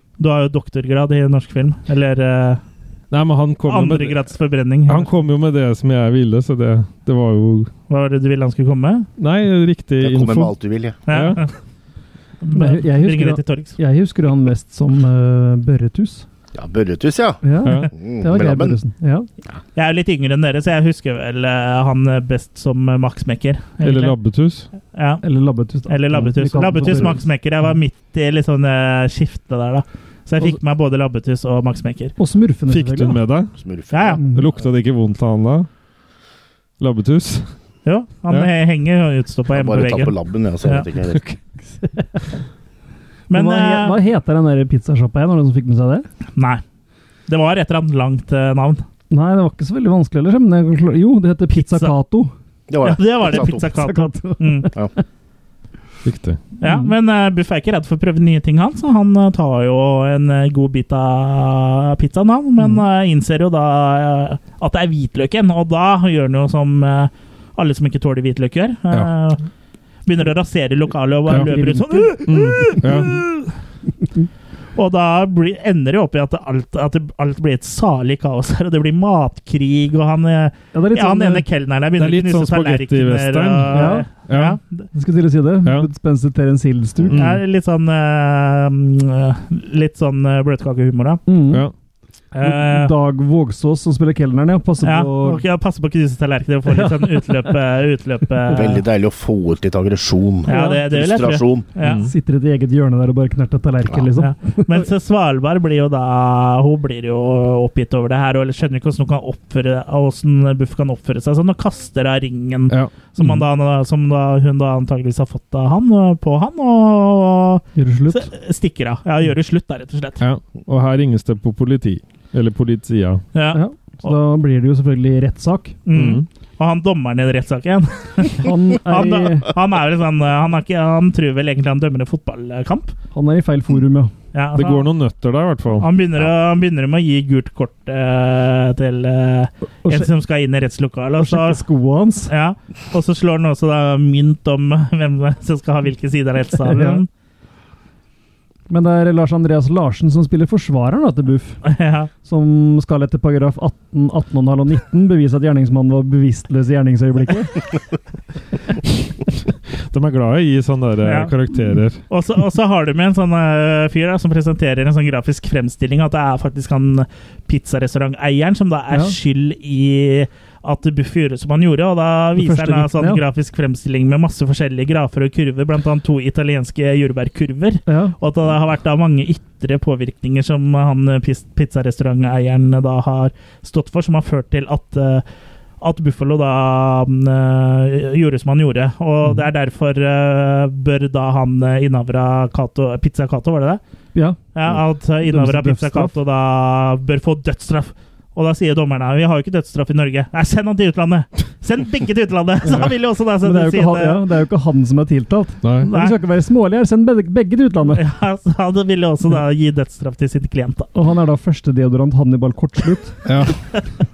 Du har jo doktorgrad i norsk film. Eller eh, Nei, men han kom, jo med, andregrads forbrenning. han kom jo med det som jeg ville, så det, det var jo Hva var det du ville han skulle komme med? Nei, riktig Jeg kommer med info. alt du vil, jeg. Ja. Ja. Men jeg- jeg husker Bringer at- det til torgs. Jeg husker han mest som eh, Børretus. Ja, Børretus, ja. Ja, Ja. Mm, det var Geir Brabben. Børresen. Ja. Jeg er jo litt yngre enn dere, så jeg husker vel eh, han best som eh, Max Mekker. egentlig. Eller labbetuss. Ja. Eller Labbetus. da. Eller Vi labbetuss. kaller den for Labbetuss, Børre- Max Mekker. Jeg var midt i litt sånn eh, skifte der, da. Så jeg fikk med meg både labbetuss og Max Mekker. Og Smurfene, Fikk du den selvfølgelig. med deg? Smurf. Ja, ja. Mm. Det lukta det ikke vondt av han da? Labbetuss? Jo, han Ja. eh, henger utstoppa Jeg hjemme på bare ta på veggen. labben, jeg, så jeg Ja. vet ikke helt. Men Men hva, he- hva eh, heter den der pizzasjappa igjen? Var det noen som fikk med seg det? nei. Det var et eller annet langt eh, navn. Nei, det var ikke så veldig vanskelig ellers. Men jeg, klar- jo, det heter Pizza Pizza. Cato. Det var Ja, det. det var det. Satt opp. Pizza Pizza Cato. Cato. Mm. Riktig. Ja, Mm. men eh, Buff er ikke redd for å prøve nye ting, han. Så han eh, tar jo en eh, god bit av pizzaen, han. Mm. Men eh, innser jo da eh, at det er hvitløken, og da gjør han jo som eh, alle som ikke tåler hvitløk, gjør. Eh, Begynner å rasere lokalet og bare Ja. løper ut sånn. «Øh, Mm. Ja. Og da blir, ender det jo opp i at det alt, at det, alt blir et salig kaos her, og det blir matkrig, og han, eh, Ja, det er litt ja, han sånn, ene kelneren der Det er begynner å litt knuse sånn tallerkener. spagetti-western. og- Ja. Ja. Jeg skulle til å si det. Ja. Spencer Terence Hill-stuk. Mm. Ja, litt sånn eh, Litt sånn eh, bløtkakehumor, da. Mm. Ja. Eh, Dag Vågsås som spiller kelneren, ja. Passer ja, på og ja, passe på å knuse tallerkener og få litt sånn utløp. eh, utløp eh, Veldig deilig å få ut litt aggresjon. ja, det, det vil jeg tro. Frustrasjon. Ja. Mm. Sitter i et eget hjørne der og bare knerter tallerken, Ja. liksom. Ja. Men så Svalbard blir jo da Hun blir jo oppgitt over det her og skjønner ikke hvordan hun kan oppføre Hvordan Buff kan oppføre seg. Sånn, og kaster av ringen Ja. som, han da, som da, hun da antageligvis har fått av han, og på han, og, Gjør det og slutt. så stikker av. Ja, gjør det slutt, da, rett og slett. ja. Og her ringes det på politi. Eller politia. Ja. Ja. Så da blir det jo selvfølgelig rettssak. Mm. Og han dommeren i rettssaken Han er, Han, i, han er vel sånn han, er ikke, han tror vel egentlig han dømmer en fotballkamp. han er i feil forum, ja. Ja, Det så går noen nøtter der, i hvert fall. han begynner, å, han begynner med å gi gult kort eh, til eh, Og en sjekker som skal inn i rettslokalet. Og så, skoa hans. ja, og så slår han også da mynt om hvem som skal ha hvilke sider av rettssalen. Men det er Lars Andreas Larsen som spiller forsvareren da, til Buff, Ja. som skal etter paragraf 18, 18,5 og 19 bevise at gjerningsmannen var bevisstløs i gjerningsøyeblikket. De er glad i å gi sånne der, eh, Ja. karakterer. Og så og så har du med en sånn eh, fyr da, som presenterer en sånn grafisk fremstilling at det er faktisk han pizzarestauranteieren som da er Ja. skyld i at Buff gjorde som han gjorde. Og da Det viser første han da sånn diktene, ja. grafisk fremstilling med masse forskjellige grafer og kurver, blant annet to italienske jordbærkurver. Ja. Og at det har vært da mange ytre påvirkninger som han eh, pis- pizzarestauranteieren eh, da har stått for, som har ført til at eh, at Buffalo da eh, gjorde som han gjorde. Mm. Og det er derfor eh, bør da han eh, innehaver av Cato Pizza Cato, var det det? ja. Ja, at eh, innehaver av Døms- Pizza Cato da bør få dødsstraff. Og da sier dommerne vi har jo ikke dødsstraff i Norge. Nei, send han til utlandet! Send begge til utlandet! Så han vil jo også da Men det er, jo si ikke han, ja, det er jo ikke han som er tiltalt. Nei. Vi skal ikke være smålige her, send begge, begge til utlandet. Ja, så han vil jo også da gi dødsstraff til sin klient, da. Og han er da første deodorant Hannibal Kortslutt.